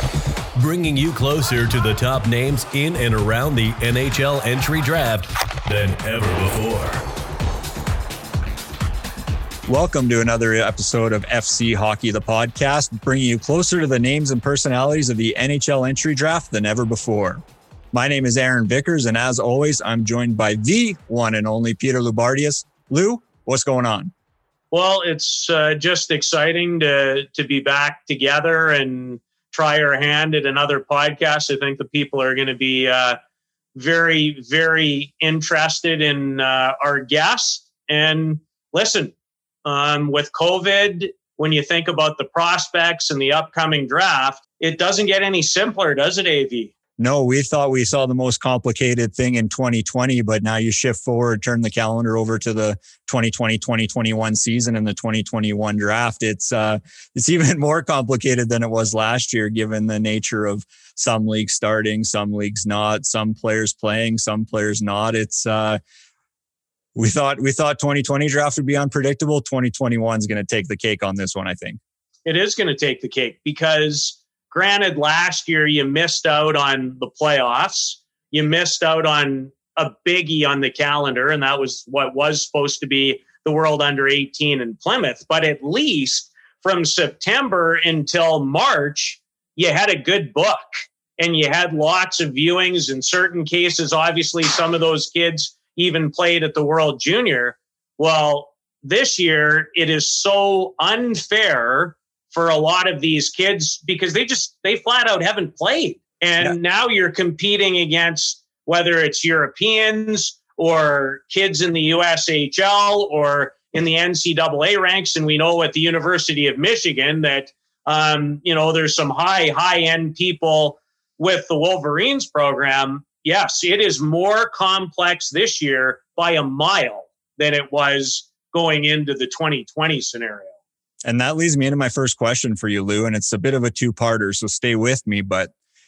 Bringing you closer to the top names in and around the NHL entry draft than ever before. Welcome to another episode of FC Hockey, the podcast, bringing you closer to the names and personalities of the NHL entry draft than ever before. My name is Aaron Vickers, and as always, I'm joined by the one and only Peter Loubardias. Lou, what's going on? Well, it's uh, just exciting to to be back together and try our hand at another podcast. I think the people are going to be uh, very, very interested in uh, our guests. And listen, um, with COVID, when you think about the prospects and the upcoming draft, it doesn't get any simpler, does it, AV? No, we thought we saw the most complicated thing in 2020, but now you shift forward, turn the calendar over to the 2020 2021 season and the 2021 draft. It's uh, it's even more complicated than it was last year, given the nature of some leagues starting, some leagues not, some players playing, some players not. It's uh, we thought we thought 2020 draft would be unpredictable. 2021 is going to take the cake on this one, I think. It is going to take the cake because Granted, last year you missed out on the playoffs. You missed out on a biggie on the calendar, and that was what was supposed to be the World Under 18 in Plymouth. But at least from September until March, you had a good book and you had lots of viewings. In certain cases, obviously, some of those kids even played at the World Junior. Well, this year, it is so unfair for a lot of these kids because they just they flat out haven't played. And yeah. now you're competing against whether it's europeans or kids in the ushl or in the ncaa ranks. And we know at the university of michigan that um, you know there's some high high end people with the wolverines program. Yes it is more complex this year by a mile than it was going into the 2020 scenario and that leads me into my first question for you, Lou. And it's a bit of a two parter, so stay with me. But